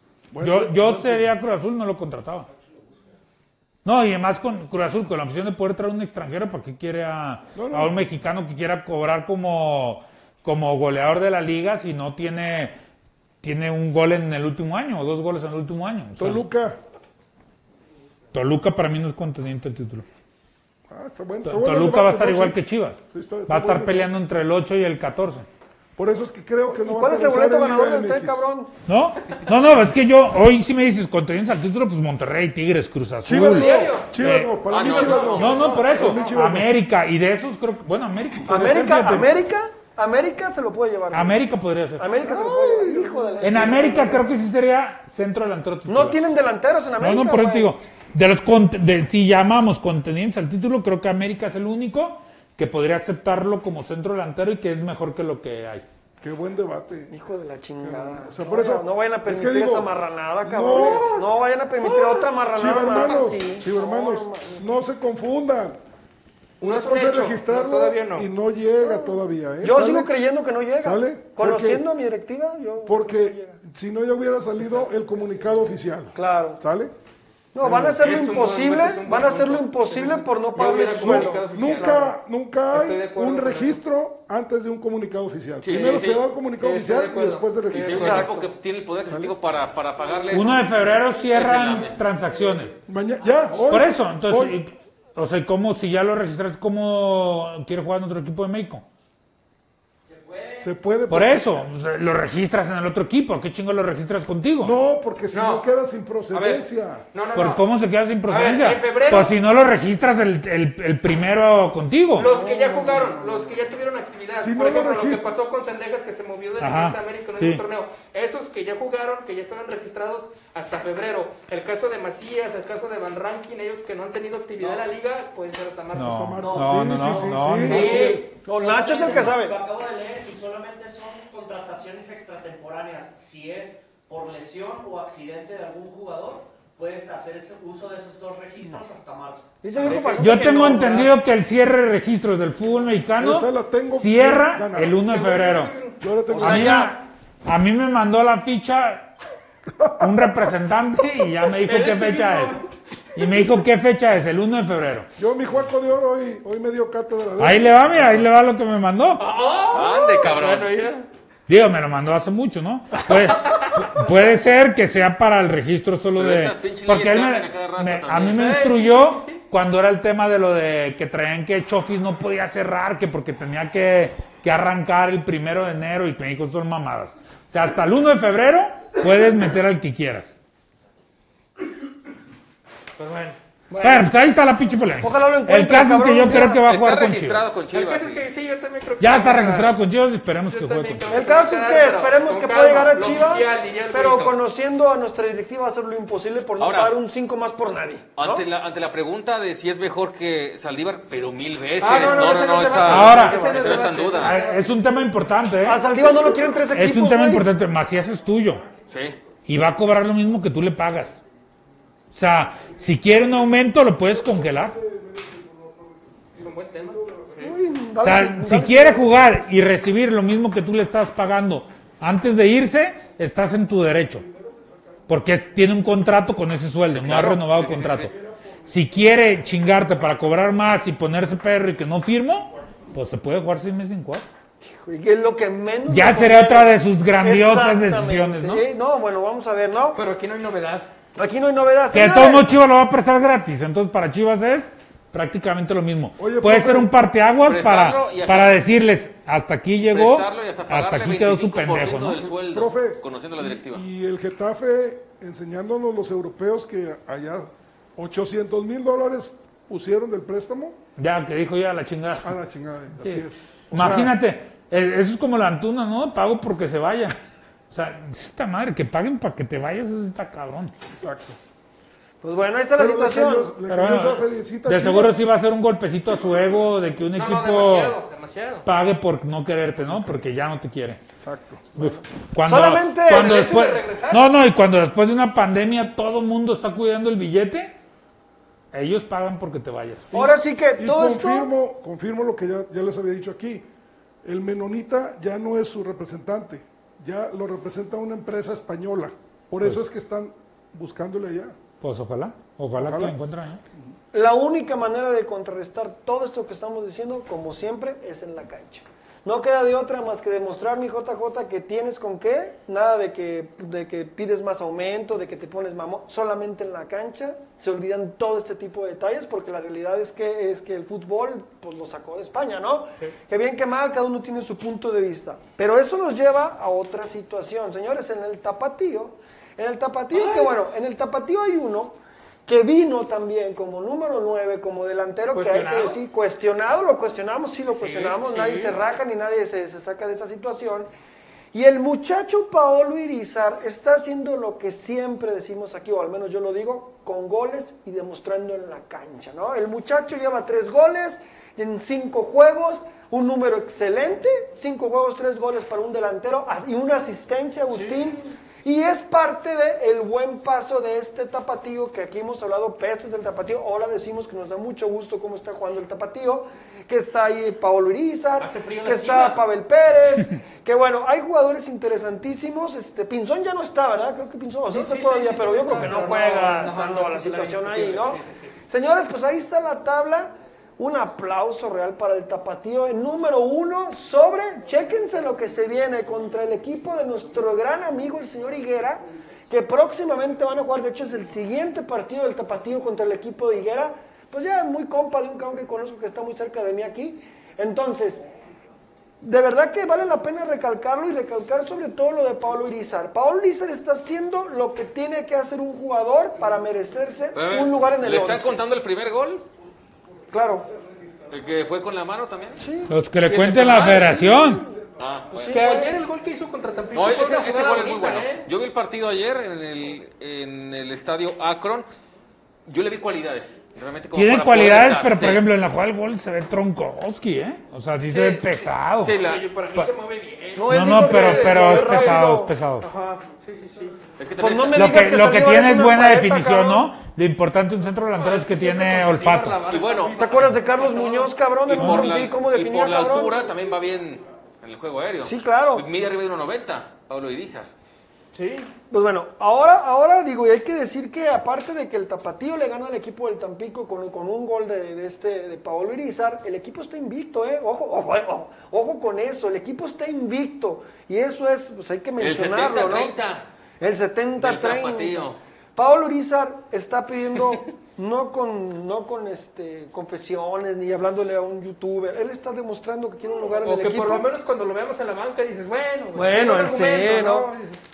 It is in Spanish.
Bueno, yo yo bueno. sería Cruz Azul, no lo contrataba. No, y además con Cruz Azul, con la opción de poder traer un extranjero, ¿para qué quiere a, No, no. a un mexicano que quiera cobrar como, como goleador de la liga si no tiene, tiene un gol en el último año o dos goles en el último año? O sea, Toluca. Toluca para mí no es contendiente el título. Ah, está bueno, está Toluca va a estar igual que Chivas. Sí, está- está va a estar bueno. peleando entre el 8 y el 14. Por eso es que creo que no ¿Y va cuál a es el boleto ganador TEC, MX. cabrón? ¿No? No, no, es que yo, hoy si me dices contendientes al título, pues Monterrey, Tigres, Cruz Azul. Chivas no, Diario. Chivas Eh, no, para ah, mí no, Chivas no, no. Por eso. Chivas. América, y de esos creo que. Bueno, América. América. América, América se lo puede llevar. América podría ser. América se lo puede llevar. Hijo de la- En América creo que sí sería centro delantero titular. No tienen delanteros en América. No, no, por eso te digo. De los de, si llamamos contendientes al título, creo que América es el único que podría aceptarlo como centro delantero y que es mejor que lo que hay. Qué buen debate. Hijo de la chingada. O sea, no, eso- no, no vayan a es que permitir digo, esa marranada, no. cabrones. No, vayan a permitir otra marranada. Chivermanos, más así. chivermanos, No, no se confundan. No Una es un cosa es registrarlo no, todavía no. y no llega todavía. ¿eh? Yo ¿Sale? sigo creyendo que no llega. ¿Sale? Conociendo Porque- a mi directiva, yo. no Porque si no ya hubiera salido el comunicado oficial. Claro. ¿Sale? No, van a hacer lo Es imposible, es van a hacer lo punto. imposible por no pagarle su sueldo. comunicado oficial. Nunca, nunca hay un registro antes de un comunicado oficial. Sí, Primero sí, se sí. da el comunicado de oficial y después hay registro. equipo que tiene el poder adquisitivo para, para pagarle 1 de febrero Es cierran el- transacciones. Mañana, ya, hoy, Por eso, entonces, hoy. o sea, ¿cómo si ya lo registras, cómo quiere jugar en otro equipo de México? Se puede. Por eso, lo registras en el otro equipo. ¿Qué chingo lo registras contigo? No, porque si no, No. queda sin A ver, procedencia. no, no, ¿Por no. cómo se queda sin procedencia? en febrero- Pues si no lo registras el, el- el primero contigo. Los que ya jugaron, los que ya tuvieron actividad. Si Por no lo ejemplo, lo, que pasó con Sendejas que se movió de Ajá, Defensa América en sí. un torneo. Esos que ya jugaron, que ya estaban registrados hasta febrero. El caso de Macías, el caso de Van Rankin, ellos que no han tenido actividad en la liga, pueden ser hasta marzo. No, marzo. no, Sí, no, sí, no, sí, no, sí. no. Sí. No, Nacho es el que sabe. Lo acabo de leer y solamente son contrataciones extratemporáneas. Si es por lesión o accidente de algún jugador, puedes hacer ese uso de esos dos registros hasta marzo. Yo que tengo no, entendido que el cierre de registros del fútbol mexicano tengo cierra el 1 de febrero. Yo la tengo. A mí, me, a mí me mandó la ficha un representante y ya me dijo qué fecha es. Y me dijo qué fecha es, el 1 de febrero. Yo, mi Juaco de Oro, hoy, hoy me dio cátedra de Ahí le va, mira, ahí le va lo que me mandó. Ande, cabrón. Digo, me lo mandó hace mucho, ¿no? Puede, pu- puede ser que sea para el registro solo Pero de... estas Porque él me- a me- a mí me instruyó sí, sí, sí. cuando era el tema de lo de que traían que Chofis no podía cerrar, que porque tenía que, que arrancar el primero de enero y me dijo, son mamadas. O sea, hasta el 1 de febrero puedes meter al que quieras. Pero bueno. Bueno, pues ahí está la pinche polémica. Ojalá lo encuentre, El caso es que cabrón, yo creo que va a Está jugar con registrado Chivas. con El Chivas. caso es que sí, yo también creo que Ya está registrado con Chivas y esperemos Yo que juegue también con creo Chivas. El caso es que esperemos que pueda llegar a Chivas, pero conociendo a nuestra directiva va a hacer lo imposible por no Ahora, pagar un 5 más por nadie. ¿no? Ante la, ante la pregunta de si es mejor que Saldívar, pero mil veces. Ah, no, no, no, ese no, no no, es esa, debate. Ahora- esa no está en duda. Ah, Es un tema importante, ¿eh? A Saldívar no lo quieren tres equipos. Es un tema güey. importante. Macías es tuyo. Sí. y va a cobrar lo mismo que tú le pagas. O sea, si quiere un aumento, lo puedes congelar. O sea, si quiere jugar y recibir lo mismo que tú le estás pagando antes de irse, estás en tu derecho. Porque es- tiene un contrato con ese sueldo, no claro. ha renovado Sí, sí, sí, contrato. sí. Si quiere chingarte para cobrar más y ponerse perro y que no firmo, pues se puede jugar seis meses sin jugar. Y que es lo que menos. Ya conviene. otra de sus grandiosas decisiones, ¿no? No, bueno, vamos a ver, ¿no? Pero aquí no hay novedad. Aquí no hay novedad. Que de todos modos Chivas lo va a prestar gratis. Entonces para Chivas es prácticamente lo mismo. Oye, Puede profe, ser un parteaguas para, hasta- para decirles, hasta aquí llegó, y hasta, hasta aquí quedó su 25% pendejo. ¿no? del sueldo, Profe, conociendo la y- directiva. Y, el Getafe enseñándonos los europeos que allá 800 mil dólares pusieron del préstamo Ya, que dijo ya la chingada. a la chingada. Así es. O Imagínate, eh, eso es como la Antuna, ¿no? Pago porque se vaya. O sea, esta madre, que paguen para que te vayas, eso está cabrón. exacto. Pues bueno, ahí está la Pero le situación. cayó- le Pero cayó esa de seguro sí va a ser un golpecito a su ego de que un No, no, equipo demasiado, demasiado. pague por no quererte, ¿no? Porque ya no te quiere. Exacto. Uf. Cuando, Solamente cuando el hecho después, de regresar. no, no, y cuando después de una pandemia todo el mundo está cuidando el billete, ellos pagan porque te vayas. Ahora sí que Y todo esto. confirmo, confirmo lo que ya, ya les había dicho aquí. El menonita ya no es su representante, ya lo representa una empresa española. Por Pues eso es que están buscándole allá. Pues ojalá, ojalá, que lo encuentren. ¿eh? La única manera de contrarrestar todo esto que estamos diciendo, como siempre, es en la cancha. No queda de otra más que demostrar, mi JJ, que tienes con qué. Nada de que, de que pides más aumento, de que te pones mamón. Solamente en la cancha se olvidan todo este tipo de detalles porque la realidad es que, es que el fútbol pues, lo sacó de España, ¿no? Que bien que mal, cada uno tiene su punto de vista. Pero eso nos lleva a otra situación. Señores, en el tapatío, en el tapatío, que bueno, en el tapatío hay uno que vino también como número 9, como delantero, que hay que decir, cuestionado, lo cuestionamos, sí lo cuestionamos, sí. nadie se raja ni nadie se, se saca de esa situación. Y el muchacho Paolo Irizar está haciendo lo que siempre decimos aquí, o al menos yo lo digo, con goles y demostrando en la cancha, ¿no? El muchacho lleva tres goles en cinco juegos, un número excelente, cinco juegos, tres goles para un delantero y una asistencia, Agustín. Y es parte del buen paso de este tapatío, que aquí hemos hablado pestes del tapatío, ahora decimos que nos da mucho gusto cómo está jugando el tapatío, que está ahí Paolo Irizar, que está cima. Pavel Pérez, que bueno, hay jugadores interesantísimos, este, Pinzón ya no está, ¿verdad? Creo que Pinzón, o sí, Sí, está sí, todavía, sí, pero yo creo que no juega, no, estando no, la situación ahí, ¿no? sí, sí, sí. Señores, pues ahí está la tabla. Un aplauso real para el tapatío. El número uno sobre, chéquense lo que se viene contra el equipo de nuestro gran amigo el señor Higuera, que próximamente van a jugar. De hecho, es el siguiente partido del tapatío contra el equipo de Higuera. Pues ya muy compa de un cabrón que conozco que está muy cerca de mí aquí. Entonces, de verdad que vale la pena recalcarlo y recalcar sobre todo lo de Pablo Irizar. Pablo Irizar está haciendo lo que tiene que hacer un jugador para merecerse un lugar en el ¿Le están contando el primer gol? Claro. ¿El que fue con la mano también? Sí. Los que le cuenten la federación. Ah. Sí, Que güey. ayer el gol que hizo contra Tampico No, ese, gol es muy bueno. ¿eh? Yo vi el partido ayer en el, en el estadio Akron. Yo le vi cualidades. Realmente como Tienen cualidades, pero sí. por ejemplo en la jugada del gol se ve Tronkowski, ¿eh? O sea, sí, se ve pesado. Sí, la- Oye, para mí se mueve bien. No, no, que pero, pero es pesado, es pesado. Ajá, sí, sí, sí. Es que Pues no me Lo que, que lo que tiene es buena saeta, definición, cabrón. ¿no? Lo importante en un centro delantero es que tiene olfato. Y bueno, ¿Te acuerdas de Carlos Muñoz, cabrón? y De por la, cómo y definía, por la cabrón? altura también va bien en el juego aéreo. Sí, claro. Mide arriba de 1.90, Pablo Irizar. Sí. Pues bueno, ahora, ahora digo, y hay que decir que aparte de que el Tapatío le gana al equipo del Tampico con, con un gol de, de este de Paolo Irizar, el equipo está invicto, ¿eh? Ojo, ojo, eh, ojo, ojo con eso, el equipo está invicto. Y eso es, pues hay que El mencionarlo, 70-30. ¿no? El 70-30. Del Tapatío. Paolo Irizar está pidiendo, no con, no con este, confesiones ni hablándole a un youtuber, él está demostrando que quiere un lugar en O el que equipo. por lo menos cuando lo veamos en la banca dices, bueno, güey, Bueno, en argumento, serio. ¿no? Dices,